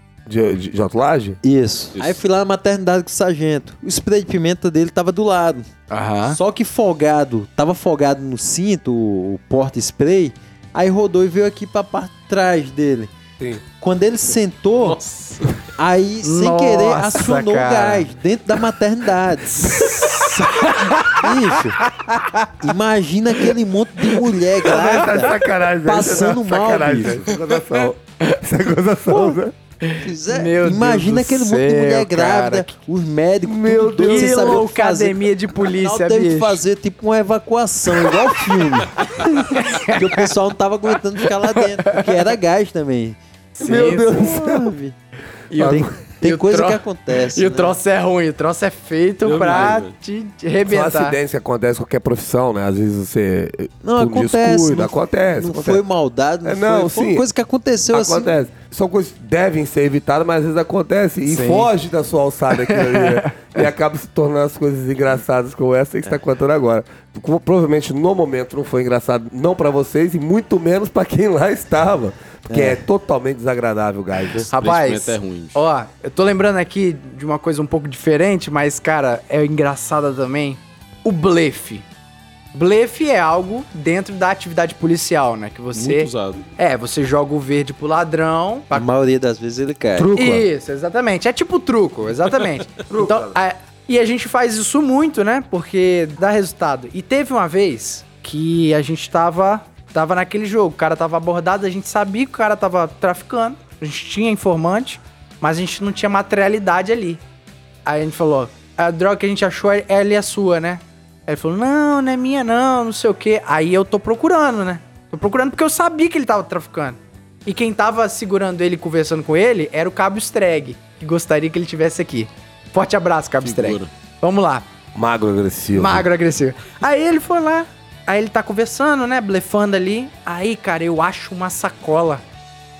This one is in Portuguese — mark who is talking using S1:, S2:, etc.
S1: De, de, de?
S2: Isso.
S3: Isso.
S2: Aí fui lá na maternidade com o sargento. O spray de pimenta dele tava do lado.
S4: Aham.
S2: Só que folgado, tava folgado no cinto, o, o porta-spray. Aí rodou e veio aqui pra parte de trás dele.
S1: Sim.
S2: Quando ele sentou,
S3: Nossa.
S2: aí sem
S4: Nossa,
S2: querer acionou
S4: cara.
S2: o gás dentro da maternidade. Bicho, imagina aquele monte de mulher
S1: Tá
S2: grávida.
S1: sacanagem, velho.
S2: Passando
S1: é
S2: mal,
S1: sacanagem,
S2: bicho.
S1: velho. Isso é gozação. Isso é gozação, né?
S2: Zé,
S4: Meu
S2: imagina
S4: Deus
S2: aquele monte de mulher
S4: cara.
S2: grávida, os médicos,
S1: Meu
S2: tudo doido,
S4: Que
S2: sem saber o que fazer.
S4: academia de polícia,
S2: Afinal, teve que
S4: bicho.
S2: fazer tipo uma evacuação, igual filme. Porque o pessoal não tava aguentando ficar lá dentro, porque era gás também.
S1: Meu Deus do
S2: céu.
S4: E
S2: tem
S4: o
S2: coisa
S4: tro-
S2: que acontece.
S4: E o
S2: né?
S4: troço é ruim, o troço é feito
S3: Deus
S4: pra te arrebentar.
S1: acidentes que acontecem em qualquer profissão, né? Às vezes você.
S2: Não,
S1: por um
S2: acontece,
S1: descuido,
S2: não-
S1: acontece.
S2: Não
S1: acontece.
S2: foi maldade, não,
S1: É, não,
S2: foi, foi
S1: sim.
S2: uma coisa que aconteceu assim.
S1: Acontece. São coisas que devem ser evitadas, mas às vezes acontece e
S4: Sim.
S1: foge da sua alçada ali. né? e acaba se tornando as coisas engraçadas como essa que você está contando agora. Como provavelmente no momento não foi engraçado, não pra vocês e muito menos pra quem lá estava. Porque é, totalmente desagradável, guys. né?
S4: Rapaz,
S3: é ruim.
S4: ó, eu tô lembrando aqui de uma coisa um pouco diferente, mas, cara, é engraçada também. O blefe. Blefe é algo dentro da atividade policial, né? Que você.
S3: Muito usado.
S4: É, você joga o verde pro ladrão.
S2: A
S4: pra-
S2: maioria das vezes ele cai.
S1: Truco.
S4: Isso, exatamente. É tipo truco, exatamente. então, a- e a gente faz isso muito, né? Porque dá resultado. E teve uma vez que a gente tava, tava naquele jogo, o cara tava abordado, a gente sabia que o cara tava traficando, a gente tinha informante, mas a gente não tinha materialidade ali. Aí a gente falou, a droga que a gente achou, é- ela é sua, né? Aí ele falou, não, não é minha não, não sei o quê. Aí eu tô procurando, né? Tô procurando porque eu sabia que ele tava traficando. E quem tava segurando ele, conversando com ele, era o Cabo Streg, que gostaria que ele tivesse aqui. Forte abraço, Cabo Streg.
S3: Figura.
S4: Vamos lá.
S1: Magro agressivo.
S4: Magro agressivo. Aí ele foi lá. Aí ele tá conversando, né? Blefando ali. Aí, cara, eu acho uma sacola.